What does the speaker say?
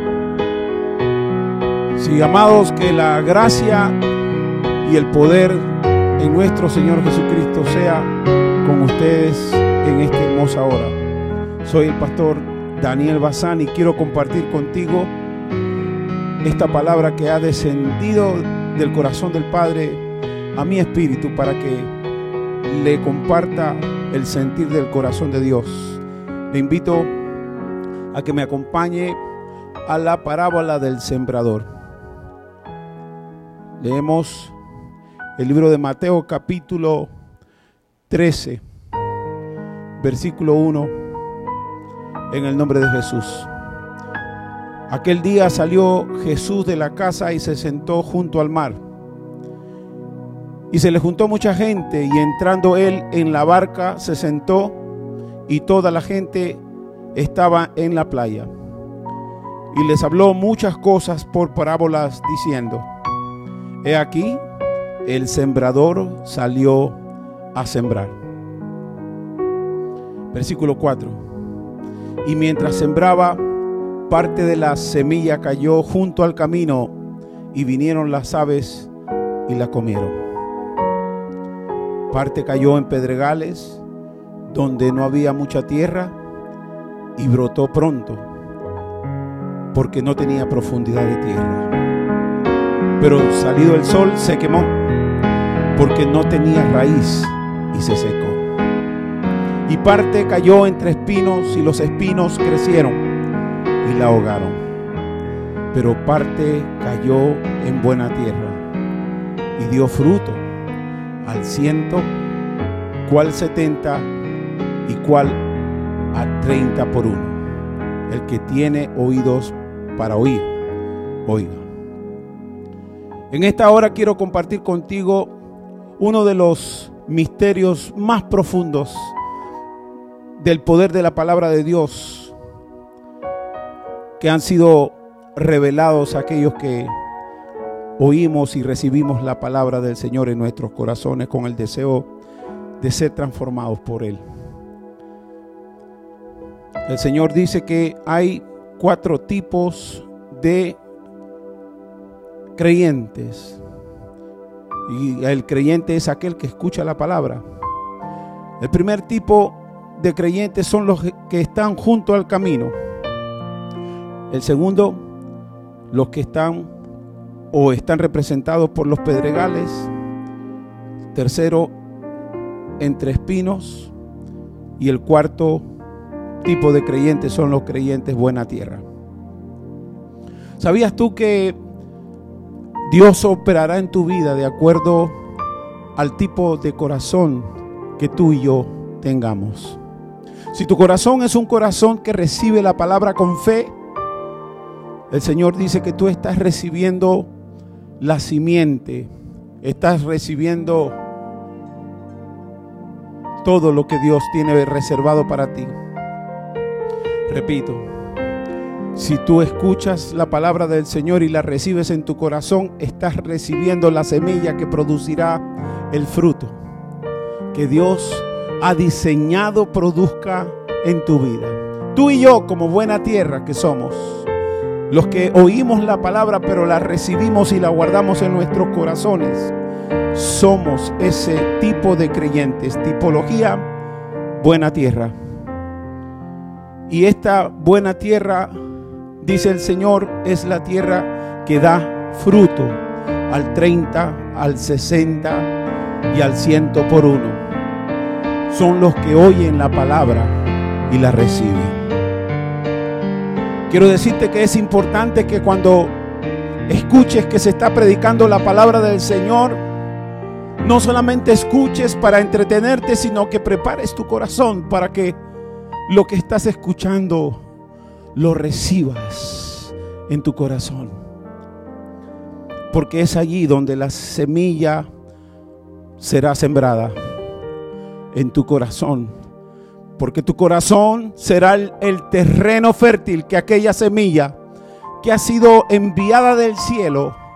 Sí, amados, que la gracia y el poder en nuestro Señor Jesucristo sea con ustedes en esta hermosa hora. Soy el pastor Daniel Bazán y quiero compartir contigo esta palabra que ha descendido del corazón del Padre a mi espíritu para que le comparta el sentir del corazón de Dios. Le invito a que me acompañe a la parábola del sembrador. Leemos el libro de Mateo capítulo 13, versículo 1, en el nombre de Jesús. Aquel día salió Jesús de la casa y se sentó junto al mar. Y se le juntó mucha gente y entrando él en la barca se sentó y toda la gente estaba en la playa. Y les habló muchas cosas por parábolas diciendo, He aquí, el sembrador salió a sembrar. Versículo 4. Y mientras sembraba, parte de la semilla cayó junto al camino y vinieron las aves y la comieron. Parte cayó en pedregales donde no había mucha tierra y brotó pronto porque no tenía profundidad de tierra. Pero salido el sol se quemó porque no tenía raíz y se secó. Y parte cayó entre espinos y los espinos crecieron y la ahogaron. Pero parte cayó en buena tierra y dio fruto al ciento, cual setenta y cual a treinta por uno. El que tiene oídos para oír, oiga. En esta hora quiero compartir contigo uno de los misterios más profundos del poder de la palabra de Dios que han sido revelados a aquellos que oímos y recibimos la palabra del Señor en nuestros corazones con el deseo de ser transformados por Él. El Señor dice que hay cuatro tipos de creyentes. Y el creyente es aquel que escucha la palabra. El primer tipo de creyentes son los que están junto al camino. El segundo, los que están o están representados por los pedregales. Tercero, entre espinos. Y el cuarto tipo de creyentes son los creyentes buena tierra. ¿Sabías tú que Dios operará en tu vida de acuerdo al tipo de corazón que tú y yo tengamos? Si tu corazón es un corazón que recibe la palabra con fe, el Señor dice que tú estás recibiendo la simiente, estás recibiendo todo lo que Dios tiene reservado para ti. Repito, si tú escuchas la palabra del Señor y la recibes en tu corazón, estás recibiendo la semilla que producirá el fruto que Dios ha diseñado produzca en tu vida. Tú y yo, como buena tierra que somos, los que oímos la palabra pero la recibimos y la guardamos en nuestros corazones, somos ese tipo de creyentes, tipología buena tierra. Y esta buena tierra, dice el Señor, es la tierra que da fruto al 30, al 60 y al 100 por uno. Son los que oyen la palabra y la reciben. Quiero decirte que es importante que cuando escuches que se está predicando la palabra del Señor, no solamente escuches para entretenerte, sino que prepares tu corazón para que lo que estás escuchando lo recibas en tu corazón. Porque es allí donde la semilla será sembrada en tu corazón. Porque tu corazón será el, terreno fértil que aquella semilla que ha sido enviada del cielo